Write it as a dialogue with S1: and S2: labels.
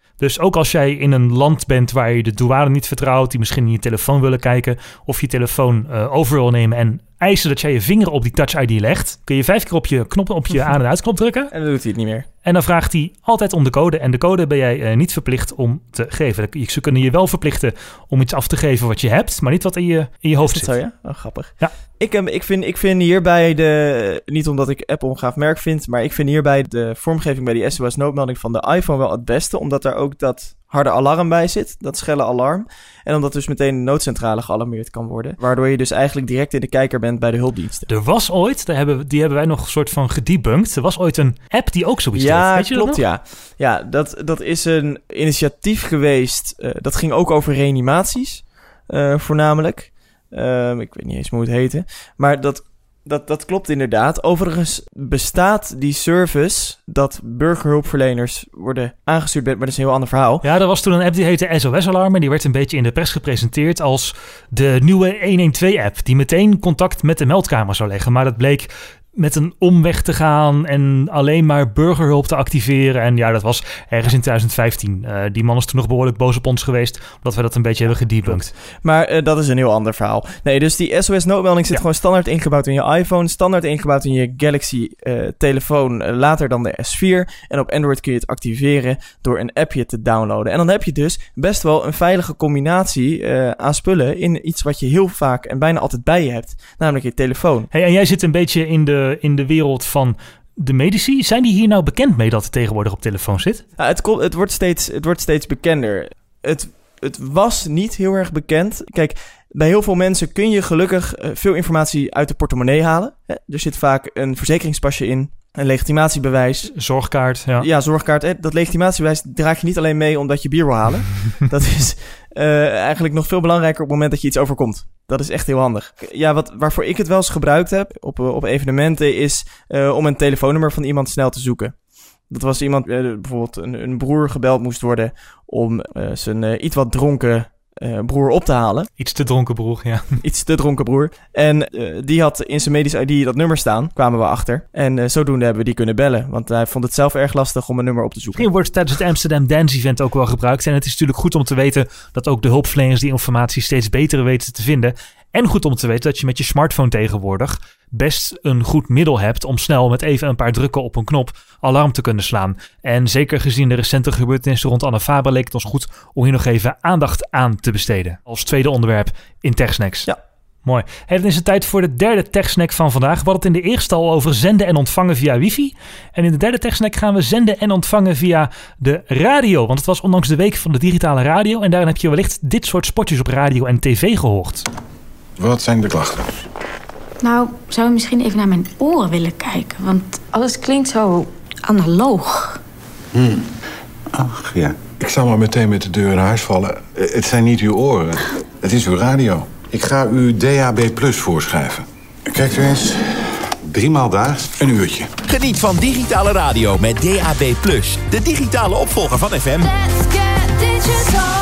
S1: Dus ook als jij in een land bent waar je de douane niet vertrouwt, die misschien in je telefoon willen kijken of je telefoon uh, over wil nemen en eisen dat jij je vinger op die Touch ID legt, kun je vijf keer op je knop op je aan- en uitknop drukken.
S2: En dan doet hij het niet meer.
S1: En dan vraagt hij altijd om de code. En de code ben jij uh, niet verplicht om te geven. Ze kunnen je wel verplichten om iets af te geven wat je hebt, maar niet wat in je, in je hoofd zit.
S2: zo, ja? Oh, grappig.
S1: Ja.
S2: Ik, um, ik, vind, ik vind hierbij de, niet omdat ik Apple een gaaf merk vind, maar ik vind hierbij de vormgeving bij die SOS noodmelding van de iPhone wel het beste, omdat daar ook dat harde alarm bij zit, dat schelle alarm. En omdat dus meteen de noodcentrale gealarmeerd kan worden. Waardoor je dus eigenlijk direct in de kijker bent bij de hulpdiensten.
S1: Er was ooit, daar hebben, die hebben wij nog een soort van gedebunked. Er was ooit een app die ook zoiets
S2: ja,
S1: deed. Je
S2: klopt, ja. Ja, dat, dat is een initiatief geweest. Uh, dat ging ook over reanimaties, uh, voornamelijk. Uh, ik weet niet eens hoe het heette. Maar dat dat, dat klopt inderdaad. Overigens bestaat die service dat burgerhulpverleners worden aangestuurd, maar dat is een heel ander verhaal.
S1: Ja, er was toen een app die heette SOS Alarm en die werd een beetje in de pers gepresenteerd als de nieuwe 112-app die meteen contact met de meldkamer zou leggen. Maar dat bleek met een omweg te gaan en alleen maar burgerhulp te activeren. En ja, dat was ergens in 2015. Uh, die man is toen nog behoorlijk boos op ons geweest, omdat we dat een beetje hebben gedebunked.
S2: Maar uh, dat is een heel ander verhaal. Nee, dus die SOS-noodmelding zit ja. gewoon standaard ingebouwd in je iPhone, standaard ingebouwd in je Galaxy-telefoon, uh, later dan de S4. En op Android kun je het activeren door een appje te downloaden. En dan heb je dus best wel een veilige combinatie aan spullen in iets wat je heel vaak en bijna altijd bij je hebt, namelijk je telefoon.
S1: Hey, en jij zit een beetje in de in de wereld van de medici. Zijn die hier nou bekend mee dat tegenwoordig op telefoon zit?
S2: Ja, het, het, wordt steeds, het wordt steeds bekender. Het, het was niet heel erg bekend. Kijk, bij heel veel mensen kun je gelukkig uh, veel informatie uit de portemonnee halen. Er zit vaak een verzekeringspasje in. Een legitimatiebewijs.
S1: Zorgkaart, ja.
S2: Ja, zorgkaart. Dat legitimatiebewijs draag je niet alleen mee omdat je bier wil halen. dat is uh, eigenlijk nog veel belangrijker op het moment dat je iets overkomt. Dat is echt heel handig. Ja, wat, waarvoor ik het wel eens gebruikt heb op, op evenementen is uh, om een telefoonnummer van iemand snel te zoeken. Dat was iemand, bijvoorbeeld een, een, broer gebeld moest worden om zijn iets wat dronken uh, broer op te halen.
S1: Iets te dronken broer, ja.
S2: Iets te dronken broer. En uh, die had in zijn medisch ID dat nummer staan, kwamen we achter. En uh, zodoende hebben we die kunnen bellen. Want hij vond het zelf erg lastig om een nummer op te zoeken.
S1: Misschien wordt tijdens het Amsterdam Dance Event ook wel gebruikt. En het is natuurlijk goed om te weten dat ook de hulpverleners die informatie steeds beter weten te vinden. En goed om te weten dat je met je smartphone tegenwoordig best een goed middel hebt om snel met even een paar drukken op een knop alarm te kunnen slaan. En zeker gezien de recente gebeurtenissen rond Anne Faber leek het ons goed om hier nog even aandacht aan te besteden. Als tweede onderwerp in TechSnacks.
S2: Ja.
S1: Mooi. Hey, dan is het tijd voor de derde TechSnack van vandaag. We hadden het in de eerste al over zenden en ontvangen via wifi. En in de derde TechSnack gaan we zenden en ontvangen via de radio. Want het was onlangs de week van de digitale radio. En daarin heb je wellicht dit soort spotjes op radio en tv gehoord.
S3: Wat zijn de klachten?
S4: Nou, zou je misschien even naar mijn oren willen kijken? Want alles klinkt zo analoog.
S3: Hmm. Ach ja. Ik zal maar meteen met de deur in huis vallen. Het zijn niet uw oren. Het is uw radio. Ik ga u DAB Plus voorschrijven. Kijkt u eens. Driemaal daags, een uurtje.
S5: Geniet van digitale radio met DAB Plus. De digitale opvolger van FM.